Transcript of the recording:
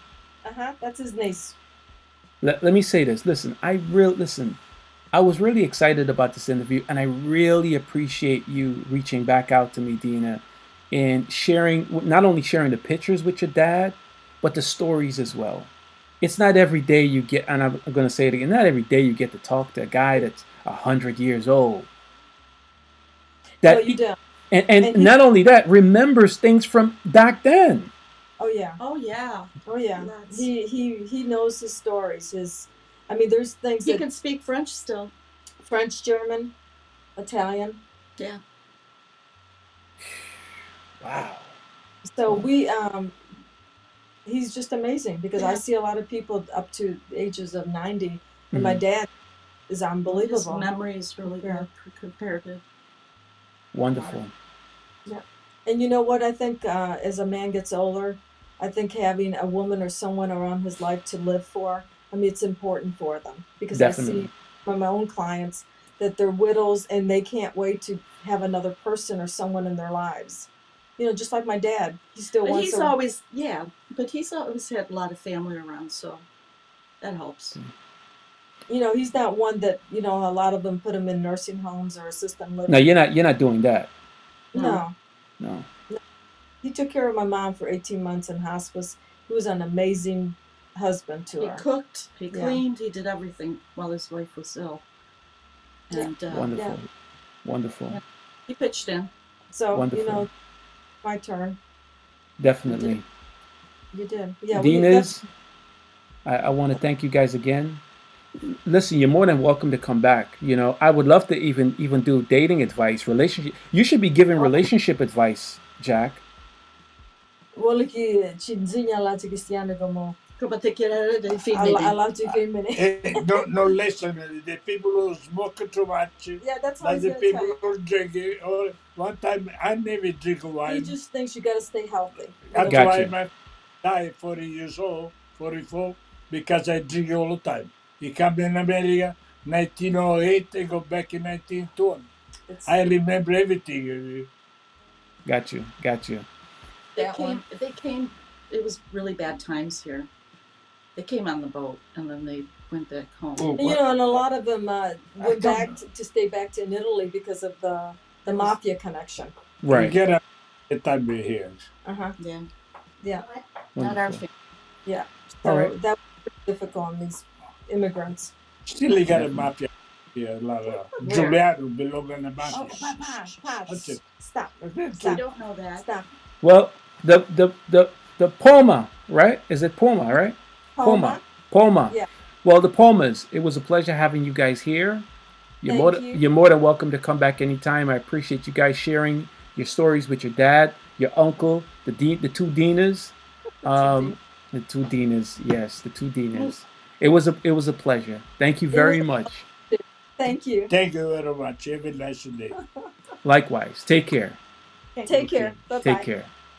Uh huh. That's his niece. Let, let me say this. Listen, I real listen. I was really excited about this interview, and I really appreciate you reaching back out to me, Dina, and sharing not only sharing the pictures with your dad, but the stories as well. It's not every day you get, and I'm going to say it again. Not every day you get to talk to a guy that's a hundred years old. no, That Oh, you don't. and, and, and he- not only that remembers things from back then. Oh yeah. Oh, yeah. Oh yeah. Lots. He he he knows his stories. His, I mean, there's things He that can speak French still. French, German, Italian. Yeah. Wow. So we um he's just amazing because I Yeah. see a lot of people up to the ages of 90 and Mm-hmm. my dad is His unbelievable. memory is really good compared to Mm-hmm. Wonderful. And you know what I think uh as a man gets older, I think having a woman or someone around his life to live for, I mean it's important for them because I Definitely. see from my own clients that they're widows and they can't wait to have another person or someone in their lives. You know, just like my dad, he still But wants he's a- always yeah. But he's always had a lot of family around, so that helps. you know, he's not one that, you know, a lot of them put him in nursing homes or assisted living. No, you're not. You're not doing that. No, No. he took care of my mom for 18 months in hospice. He was an amazing husband to He her. cooked, he Yeah. cleaned, he did everything while his wife was ill, Yeah. and uh, Wonderful. Wonderful. Yeah. he pitched in. So, Wonderful. you know, my turn. Definitely. You did. Yeah. we- Dinas, I, I want to thank you guys again. Listen, you're more than welcome to come back. You know, I would love to even even do dating advice, relationship. You should be giving relationship advice, Jack. Vuole che ci insegna la cristiana come Come te quiere dei figli. alla- alla tua Uh, femmina. Eh, no, no, listen, the people who smoke too much, Yeah, that's how he's but going the to people tell you. who drink, eh, or one time I never drink He wine. just thinks you got to stay healthy. That's Gotcha. why my die 40 years old, 44, because I drink all the time. He come in America 1908 and go back in 1920. It's, I remember everything. Got you. Got you. They That came. one. They came. It was really bad times here. They came on the boat and then they went back home. Oh, you know, and a lot of them uh, went don't back to, to stay back to in Italy because of the, the mafia connection. You Right. get up the time we here. Uh huh. Yeah, Yeah. not our Wonderful. family. So All right. that was difficult on these immigrants. Still you got a mafia here, Lara. Giuliano belong in the mafia. Oh, Papa, Papa, That's it. stop, We stop, don't know that. stop. Well, the the the the Poma, right? Is it Poma, right? Poma. Poma. Yeah. Well, the Pomas, it was a pleasure having you guys here. You're Thank more, than- you. you're more than welcome to come back anytime. I appreciate you guys sharing your stories with your dad, your uncle, the de- the two Dinas, um, the two Dinas. Yes, the two Dinas. It was a it was a pleasure. Thank you was very a- much. Thank you. Thank you very much. Have a nice day. Likewise, take care. Take care. Bye Take bye. care.